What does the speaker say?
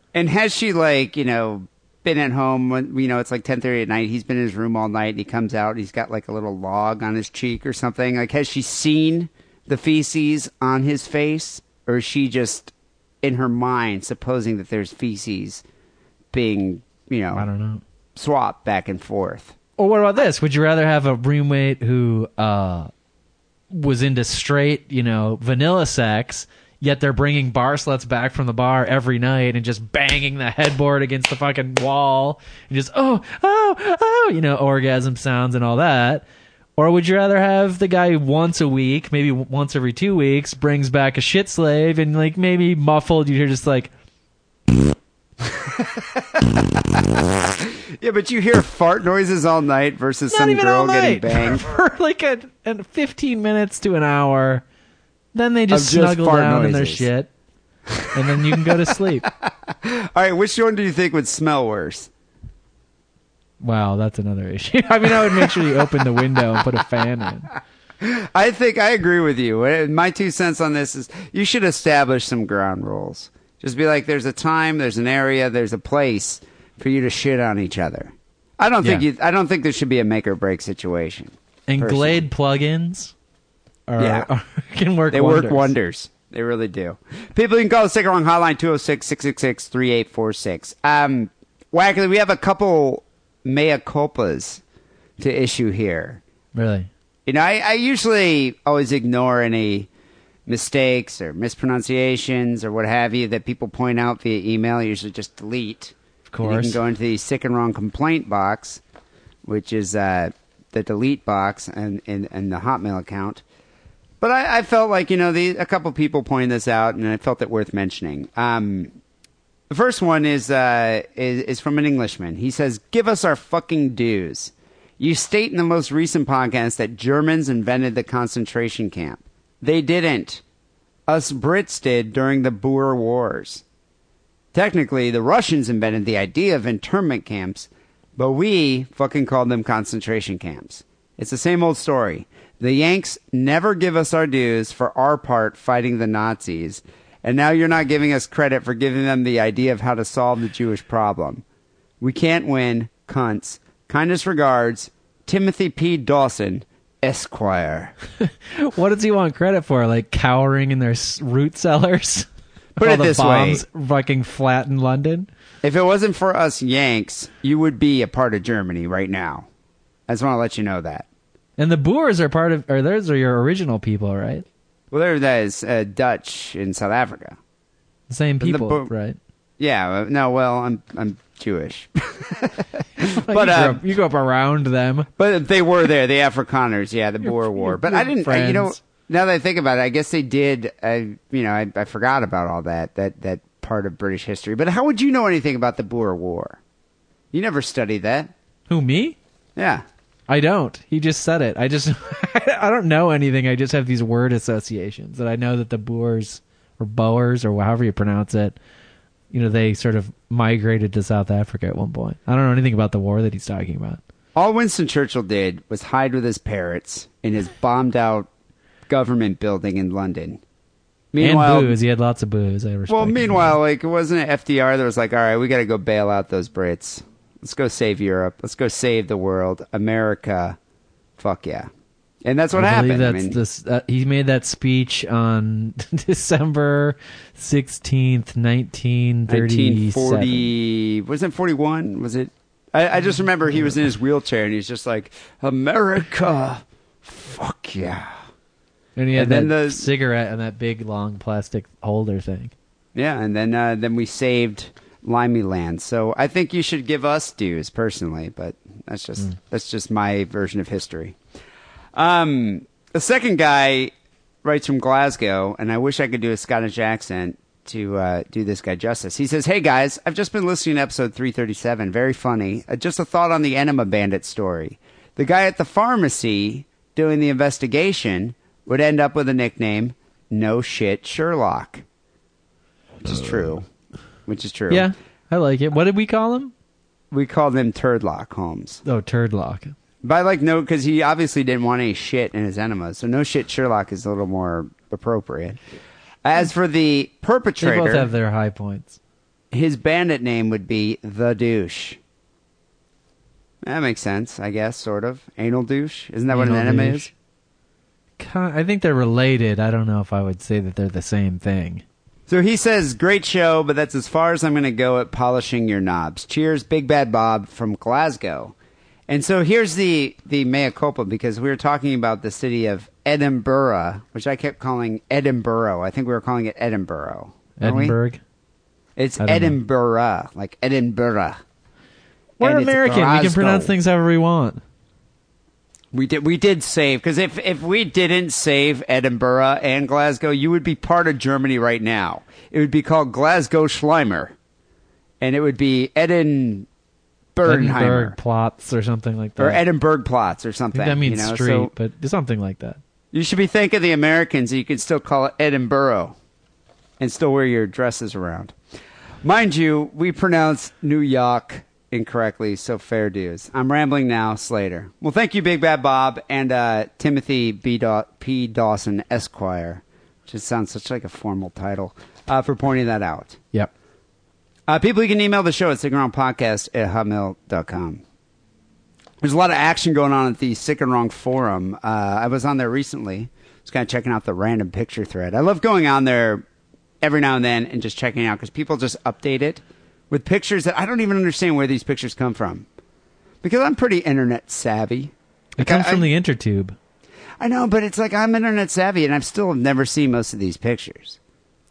And has she like you know been at home when you know it's like ten thirty at night? He's been in his room all night, and he comes out. And he's got like a little log on his cheek or something. Like, has she seen the feces on his face, or is she just in her mind supposing that there's feces being you know I don't know swapped back and forth? Or what about this? Would you rather have a roommate who uh, was into straight, you know, vanilla sex, yet they're bringing bar sluts back from the bar every night and just banging the headboard against the fucking wall and just oh oh oh, you know, orgasm sounds and all that? Or would you rather have the guy once a week, maybe once every two weeks, brings back a shit slave and like maybe muffled, you hear just like Yeah, but you hear fart noises all night versus Not some girl getting banged. for like a, a 15 minutes to an hour. Then they just just snuggle down in their shit. And then you can go to sleep. All right, which one do you think would smell worse? Wow, that's another issue. I mean, I would make sure you open the window and put a fan in. I think I agree with you. Uh, My two cents on this is you should establish some ground rules. Just be like, there's a time, there's an area, there's a place for you to shit on each other. I don't think Yeah. you. I don't think there should be a make or break situation. And personally. Glade plugins are, Yeah. are- can work they wonders. work wonders. They really do. People, you can call the Sick Wrong Hotline 206 666 3846. Um, Wackley, we have a couple mea culpas to issue here. Really? You know, I, I usually always ignore any mistakes or mispronunciations or what have you that people point out via email. I usually just delete. Course. you can go into the sick and wrong complaint box, which is uh, the delete box and, and, and the Hotmail account. But I, I felt like, you know, the, a couple people pointed this out, and I felt it worth mentioning. Um, the first one is, uh, is is from an Englishman. He says, "Give us our fucking dues." You state in the most recent podcast that Germans invented the concentration camp. They didn't. Us Brits did during the Boer Wars. Technically, the Russians invented the idea of internment camps, but we fucking called them concentration camps. It's the same old story. The Yanks never give us our dues for our part fighting the Nazis, and now you're not giving us credit for giving them the idea of how to solve the Jewish problem. We can't win, cunts. Kindest regards, Timothy P. Dawson, Esquire. What does he want credit for? Like cowering in their root cellars? Put it this way. fucking flat in London. If it wasn't for us Yanks, you would be a part of Germany right now. I just want to let you know that. And the Boers are part of, or those are your original people, right? Well, there that is uh, Dutch in South Africa. The same people, Bo- right? Yeah, uh, no, well, I'm I'm Jewish, But you, uh, grew up, you grew up around them. but they were there, the Afrikaners, yeah, the Boer War. But I didn't, I, you know. Now that I think about it, I guess they did. I, you know, I, I forgot about all that that that part of British history. But how would you know anything about the Boer War? You never studied that. Who me? Yeah. I don't. He just said it. I just I don't know anything. I just have these word associations that I know that the Boers or Boers or however you pronounce it, you know, they sort of migrated to South Africa at one point. I don't know anything about the war that he's talking about. All Winston Churchill did was hide with his parrots in his bombed out government building in London. Meanwhile, and booze. He had lots of booze. I well, him. meanwhile, like it wasn't it FDR that was like, "All right, we got to go bail out those Brits. Let's go save Europe. Let's go save the world. America, fuck yeah." And that's what I happened. I That's mean, this, uh, he made that speech on December sixteenth, nineteen thirty-seven. 1940 wasn't it 41 was it I, I just remember he was in his wheelchair and he's just like america fuck yeah And he had And then the- cigarette and that big long plastic holder thing. yeah and then uh, then we saved limey land so i think you should give us dues personally but that's just Mm. that's just my version of history um the second guy writes from glasgow and i wish i could do a scottish accent to uh, do this guy justice. He says, "Hey guys, I've just been listening to episode 337. Very funny. Uh, just a thought on the Enema Bandit story. The guy at the pharmacy doing the investigation would end up with a nickname, No Shit Sherlock, which is uh. true. Which is true. Yeah, I like it. What did we call him? We called him Turdlock Holmes. Oh, Turdlock. But I like no because he obviously didn't want any shit in his enema. so No Shit Sherlock is a little more appropriate. As for the They perpetrator, both have their high points. his bandit name would be the douche. That makes sense, I guess, sort of. Anal douche? Isn't that what an enema douche. is? I think they're related. I don't know if I would say that they're the same thing. So he says, great show, but that's as far as I'm going to go at polishing your knobs. Cheers, Big Bad Bob from Glasgow. And so here's the, the mea culpa because we were talking about the city of Edinburgh, which I kept calling Edinburgh. I think we were calling it Edinburgh. Edinburgh. It's don't know. Edinburgh, like Edinburgh. We're And American. We can pronounce things however we want. We did. We did save because if if we didn't save Edinburgh and Glasgow, you would be part of Germany right now. It would be called Glasgow Schleimer, and it would be Edin Edinburgh plots or something like that. or Edinburgh Plots or something. think that means you know? street, So but something like that. you should be thanking the Americans. You can still call it Edinburgh, and still wear your dresses around. Mind you, we pronounce New York incorrectly, so fair dues. I'm rambling now, Slater. Well, thank you, Big Bad Bob and uh, Timothy B. Daw- P. Dawson Esquire, which just sounds such like a formal title, uh, for pointing that out. Yep. Uh, people, you can email the show at sickandwrongpodcast at hotmail.com. There's a lot of action going on at the Sick and Wrong forum. Uh, I was on there recently. Just kind of checking out the random picture thread. I love going on there every now and then and just checking out because people just update it with pictures that I don't even understand where these pictures come from. Because I'm pretty internet savvy. It Like, comes I- from the intertube. I know, but it's like I'm internet savvy and I've still never seen most of these pictures.